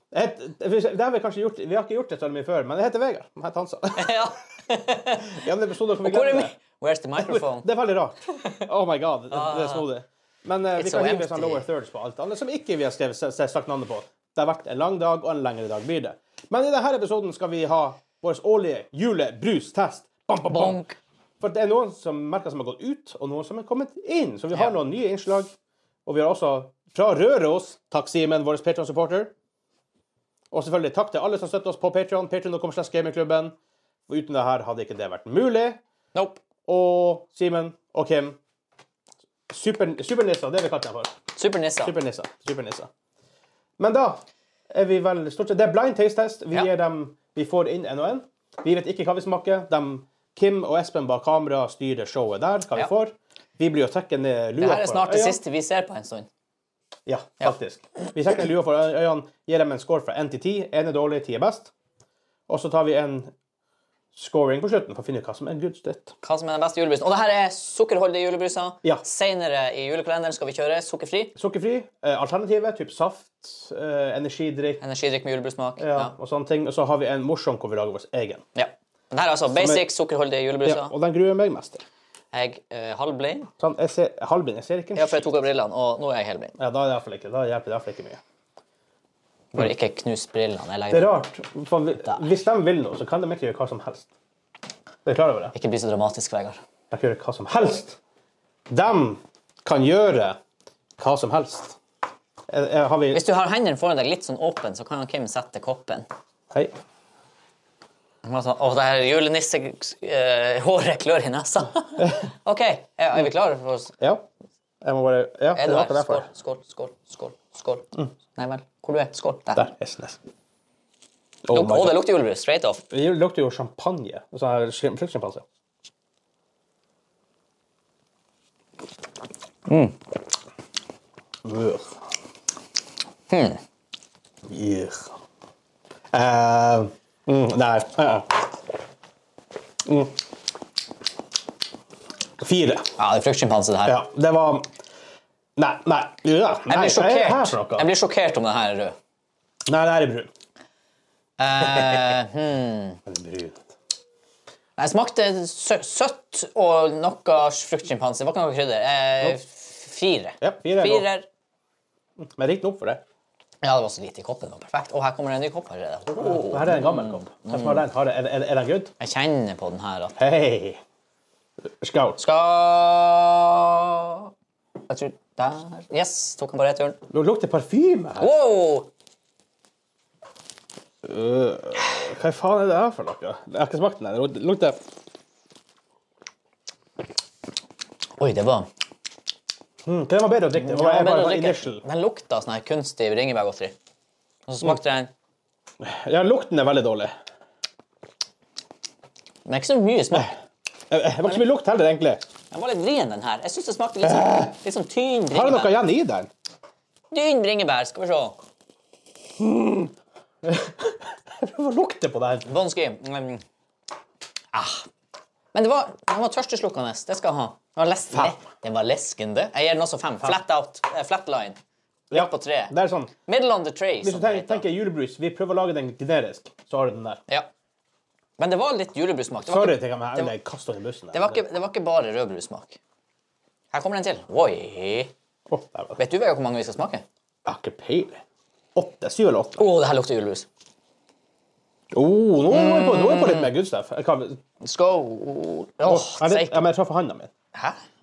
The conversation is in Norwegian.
Et, det har vi kanskje gjort, vi har ikke gjort det så mye før, men jeg heter Vegard. Jeg heter Hansa. ja. I andre episoder kan vi Hvor er glemme mi? det. Where's the microphone? Det er veldig rart. Oh my god, det, det er snodig. Men eh, Ah. It's vi kan so hive sånn empty. lower thirds på alt annet som ikke vi har skrevet, s- s- sagt navnet på. Det har vært en lang dag, og en lengre dag blir det. Men i denne episoden skal vi ha vår årlige julebrustest. Bam, bam, bam. Bonk. For det er noen som merker som har gått ut, og noen som er kommet inn. Så vi har noen nye innslag. Og vi har også fra Røros, takk Simen, vår Patreon-supporter. Og selvfølgelig takk til alle som støtter oss på Patreon. Patreon.com slash gamingklubben. For uten det her hadde ikke det vært mulig. Nope. Og Simen og Kim. Super, supernisser, det har vi kalt dem for. Supernisser. Supernisser. supernisser. Men da er vi vel stort sett Det er blind taste-test. Vi Ja. gir dem Vi får inn en og en. Vi vet ikke hva vi smaker. Dem- Kim og Espen bak kamera styrer showet der, hva vi Ja. får. Vi blir jo trekken ned lua Det her er snart det øynene. siste vi ser på en stund. Ja, faktisk. Vi trekker lua for øynene, gir dem en score fra 1 til 10. 1 er dårlig, 10 er best. Og så tar vi en scoring på slutten for å finne ut hva som er en good stat. Hva som er den beste julebrusen. Og det her er sukkerholdige julebruser. Ja. Senere i julekalenderen skal vi kjøre sukkerfri. Sukkerfri. Eh, alternativet, typ saft, eh, energidrikk Energidrikk med julebrusmak. ja, og sånne ting. Og så har vi en morsom hvor vi lager vår egen. Ja. Men Det her er altså basic sukkerholdige Ja, julebruser. og den gruer jeg meg mest til. Jeg er halvblind. Sånn, jeg ser, halvbind, jeg ser ikke en Ja, for jeg tok av brillene, og nå er jeg helblind. Ja, da, er det i hvert fall ikke, da hjelper det i hvert fall ikke mye. Bare ikke knus brillene. Det Jeg legger er rart. For vi, hvis de vil noe, så kan de ikke gjøre hva som helst. Er du klar over det? Ikke bli så dramatisk, Vegard. De kan gjøre hva som helst. De kan gjøre hva som helst. Eh, eh, Har vi Hvis du har hendene foran deg litt sånn åpen, så kan han Kim sette koppen. Hei. Han var Sånn, Å, det her julenissehåret klør i nesa. OK, er, er vi klare for oss? Ja. Jeg må bare Ja, Er du var ikke her? Skål, derfor. Mm. skål, skål. skål, skål. Nei vel. Hvor du er? Skål. Der. Der. Yes, yes. Oh Luk- my Å, God. det lukter julebrus. Straight off. Det lukter jo champagne. Sånn her skim- fruktsjampanse. Mm. Ugh. Hmm. Yeah. Eh, mm, nei. eh. Mm. Fire. Ja, det er fruktsjimpanse, det her. Ja, det var Nei, nei. Ja, nei. Jeg blir hva er det her sjokkert. for noe? Jeg blir sjokkert om det her er rød. Nei, det her er brun. Eh, jeg smakte sø søtt og noe fruktsjimpanse. Det var ikke noe krydder. Eh, f- fire. Ja, fire er godt. Firer. Men jeg riktig opp for det. Ja, det var så lite i koppen. Det var perfekt. Og her kommer det en ny kopp allerede. Det her er en gammel kopp. Jeg Mm. smaker den. Har det- Er, er, er den good? Jeg kjenner på den her at Hei! Skål. Skal Jeg tror Der. Yes, tok han bare ett hjørne. Det lukter parfyme her. Wow! Hva faen er det her for noe? Jeg har ikke smakt den. her. Det lukter Oi, det var mm, Den var bedre å drikke. Det var Ja, jeg bare, men den bare drikker- initial. Den lukta sånn her kunstig bringebærgodteri. Og så smakte den Ja, lukten er veldig dårlig. Men ikke så mye smak. Eh, eh, Det var ikke så mye lukt heller, egentlig. Den var litt vrien, den her. Jeg syns det smakte litt sånn, litt sånn tynn Har det bringebær. noe igjen i den? Tynn bringebær, skal vi se. Hva lukter på den? Vanskelig. Mm. Ah. Men det var, den var tørsteslukkende. Det skal jeg ha. Den var, les le- den var leskende. Jeg gir den også fem. Flat out. eh, Flatline. Ja, på tre. Det er sånn. Middle on the tray. Hvis som du det tenker, heter. tenker julebrus, vi prøver å lage den generisk, så har du den der. Ja. Men det var litt julebrussmak. Det, var Sorry til ikke- meg, det jeg var- vil kaste den i bussen. det, var ikke- det var ikke bare rødbrussmak. Her kommer den til. Oi. Åh, der var den. Vet du Vegard, hvor mange vi skal smake? Jeg har ikke peiling. Åtte? Syv eller åtte? Å, det her lukter julebrus. Mm. Oh, nå er vi på, nå er vi på litt mer good stuff. Jeg kan- Skål. Er Åh, det, steik. ja, men jeg traff handa mi. Hæ?